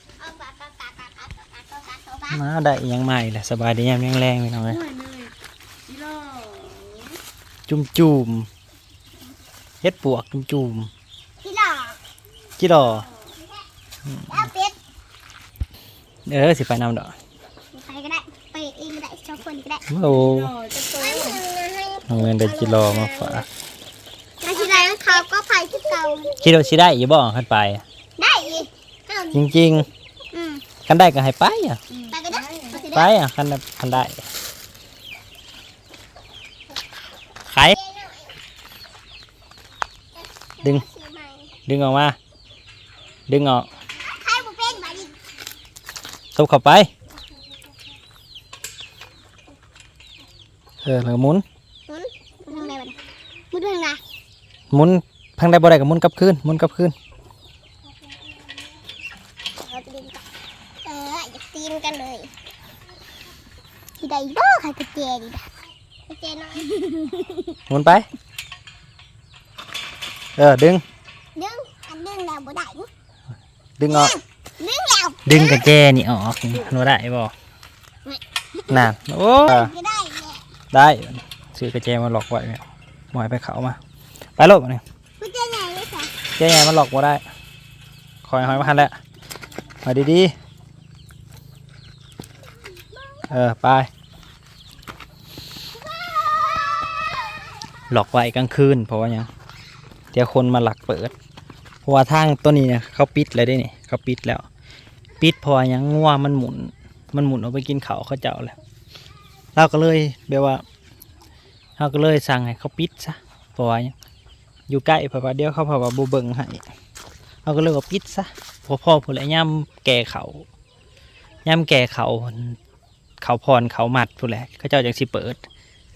มาได้อิหยังใหม่แหละสบายดียามแรงๆพี่น้องเอ้ยหน่อยหน่อยอีหล่อจุ่มจุ่มๆเฮ็ดปวกจุ่มจุ่มพี่หลอกๆจิดอเอาเป็ดเออสิไปนำดอกไปก็ได้ไปเองก็ได้สองคนก็ได้โอ้หล่อจะโตไม่เหมือนให้น้องเงินได้จิรอมาฝากมาทีไรเขาก็ไปที่เก่าคิดว่าสิได้อยู่บ่ขึ้นไปได้อีกอ้าวจริงอืมๆกันได้ก็ให้ไปอะ ไปก็ได้ไปก็ไปได้อะคันคันได้ไขดึง ดึงออกมา ดึงออกใครบุเป็นบาดิตบเข้าไป เออแล้วก็หมุนหมุนหมุนทางไหนวะหมุนทางไหนหมุนทางใดบ่ได้ก็หมุนกลับคืนหมุนกลับคืน เราจะเล่นกันเอออยากตีนกันเลยที่ใดบ่ใครกระเจ ดีด่ะกระเจน้อยหมุนไป เออดึง ดึงอันดึงแล้วบ่ได้ดึงออก ดึงแล้วดึงกระแจนี่ออกหนูได้บ่น่ะโอ้เออก็ได้แหละได้ซื้อกระแจมาหลอกไว้เนี่ยหมอยไปเขามา ไปโลกมาเนี่ยกูเจใหญ่เลยค่ะแกไงมันหลอกบ่ได้ คอยหอยมาหันแหล้วมาดีๆ เออ ไป หลอกไว้กลางคืน เพราะว่าหยังเดี๋ยวคนมาหลักเปิด เพราะว่าทางตัวนี้เนี่ยเขาปิดเลยได้นี่เขาปิดแล้ว ปิดพราะว่าหยังงัวมันหมุน มันหมุนออกไปกินเขาเขาเจ้าแล้วเราก็เลยแบบว่าเราก็เลยสั่งให้เขาปิดซะเพราะว่าหยังอยู่ใกล้เพราะว่าเดี๋ยวเขาเพราะว่าบูเบิงให้เราก็เลยว่าปิดซะพอพ่อผู้ใดย่ำแก่เขาย่ำแก่เขาเขาพรเขาหมัดผู้และเขาเจ้าจากสิเปิด